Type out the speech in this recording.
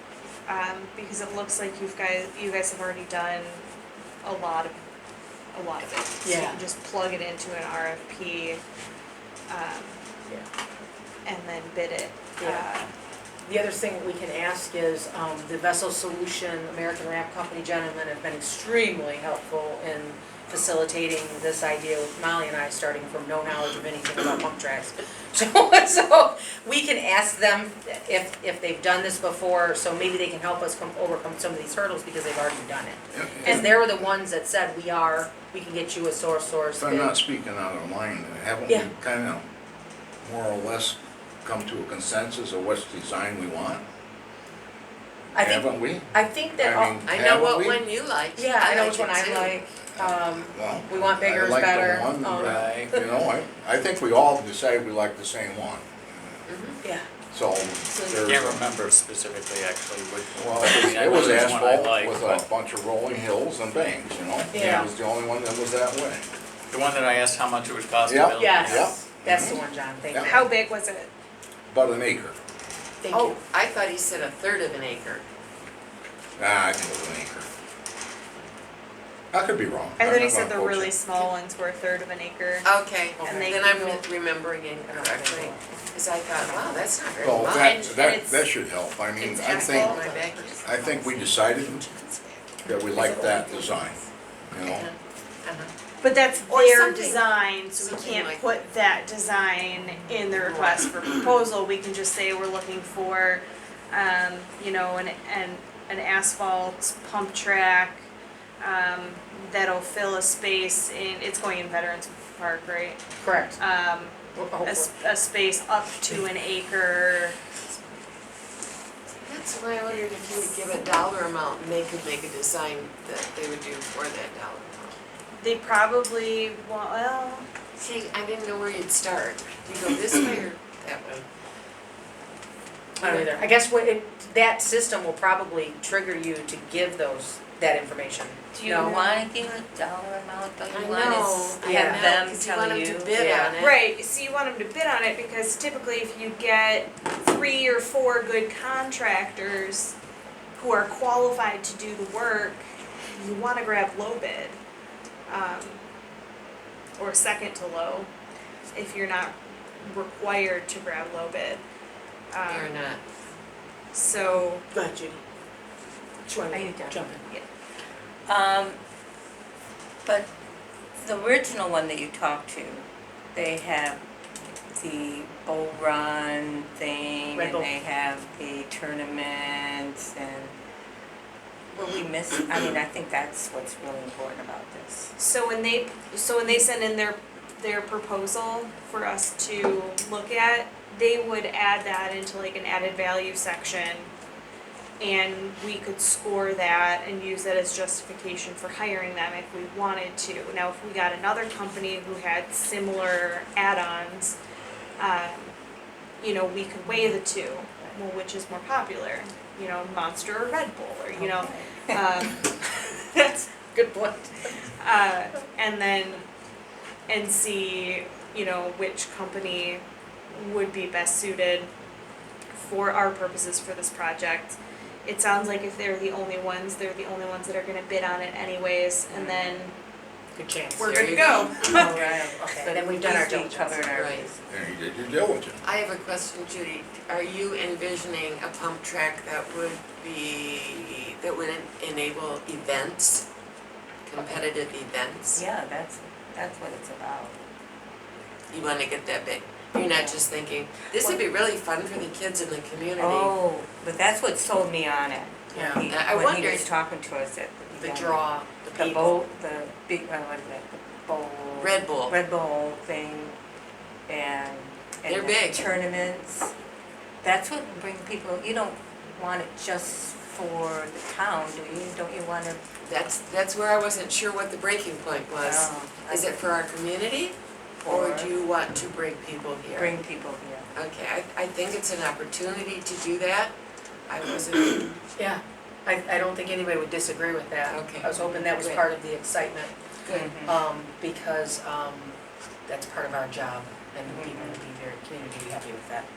um, because it looks like you've guys, you guys have already done a lot of, a lot of it. So you Yeah. can just plug it into an RFP, um, Yeah. and then bid it. Uh, Yeah. The other thing we can ask is, um, the Vessel Solution, American Ramp Company gentlemen have been extremely helpful in facilitating this idea with Molly and I, starting from no knowledge of anything about pump tracks. So, so we can ask them if, if they've done this before, so maybe they can help us come, overcome some of these hurdles because they've already done it. And they were the ones that said, we are, we can get you a source source. If I'm bid." not speaking out of line, haven't Yeah. we kind of more or less come to a consensus of what design we want? I think, Haven't we? I think that, I all- mean, I know haven't what we? one you like. yeah, I know which it one too. I like, um, Well, We want bigger I is like the better. one Oh, that, You know, I, I think we all decided we like the same one, yeah. so So- I there's. Can't remember specifically actually which. Well, I mean, I it was know there's one I asphalt like, with but a bunch of rolling hills and banks, you know? Yeah. It was the only one that was that way. The one that I asked how much it would cost to Yeah. build. Yes, that's the one, John, thank Yeah. you. How big was it? About an acre. Thank Oh, you. I thought he said a third of an acre. Ah, I think it was an acre. I could be wrong. I I'm thought not he said the gonna quote you. really small ones were a third of an acre. Okay, And they then I'm Google- re- remembering incorrectly, because I thought, wow, that's not very Well, long. that, And- and that, it's- that should help. I mean, It's I asphalt, think, my back is- I think we decided that we liked that design, you know? Uh-huh. But that's Or their something- design, so we something can't like- put that design in the request for proposal, we can just say we're looking for, um, you know, an, an, an asphalt pump track, um, that'll fill a space in, it's going in Veterans Park, right? Correct. Um, Ho- a, hopefully. s- a space up to an acre, That's why I wondered if you would give a dollar amount and they could make a design that they would do for that dollar amount. they probably, want- well, See, I didn't know where you'd start. Do you go this way or that way? I don't either. I guess what, it- that system will probably trigger you to give those, that information. Do you No? wanna give a dollar amount, but I you want know, to I yeah. have know, them because you want them tell you? to bid yeah. on it. Right, so you want them to bid on it because typically if you get three or four good contractors who are qualified to do the work, you wanna grab low bid. Um, or second to low, if you're not required to grab low bid. Or Um, not. so, Go ahead, Judy. Sure, Are you done? jump in. Um, but the original one that you talked to, they have the bull run thing Red and Bull. they have the tournaments and were we miss, I mean, I think that's what's really important about this. so when they, so when they send in their, their proposal for us to look at, they would add that into like an added value section. And we could score that and use that as justification for hiring them if we wanted to. Now, if we got another company who had similar add-ons, um, you know, we could weigh the two. Well, which is more popular, you know, Monster or Red Bull, or you know, um, that's Good point. uh, and then and see you know which company would be best suited for our purposes for this project. It sounds like if they're the only ones, they're the only ones that are going to bid on it anyways, and then Good chance. we're There good to you go. All right, okay, But then we've done our At least diligence. we covered our Right. bases. And you did your diligence. I have a question, Judy. Are you envisioning a pump track that would be, that would en- enable events? Competitive events? Yeah, that's, that's what it's about. You wanna get that big? You're not just thinking, this would be really fun for the kids in the community. Oh, but that's what sold me on it. Yeah. He- I- I When he wondered- was talking to us at the. The beginning. draw, the The people. bowl, the big, uh, what is that, the bowl? Red Bull. Red Bull thing, and, They're and the big. tournaments. That's what bring people, you don't want it just for the town, do you? Don't you want it? That's, that's where I wasn't sure what the breaking point was. um, Is it for our community? Or do you want to bring people here? Bring people here. Okay, I, I think it's an opportunity to do that. I wasn't, Yeah, I, I don't think anybody would disagree with that. Okay. I was hoping that was Good. part of the excitement, good. um, because, um, that's part of our job, and people would be very, community would be happy with that.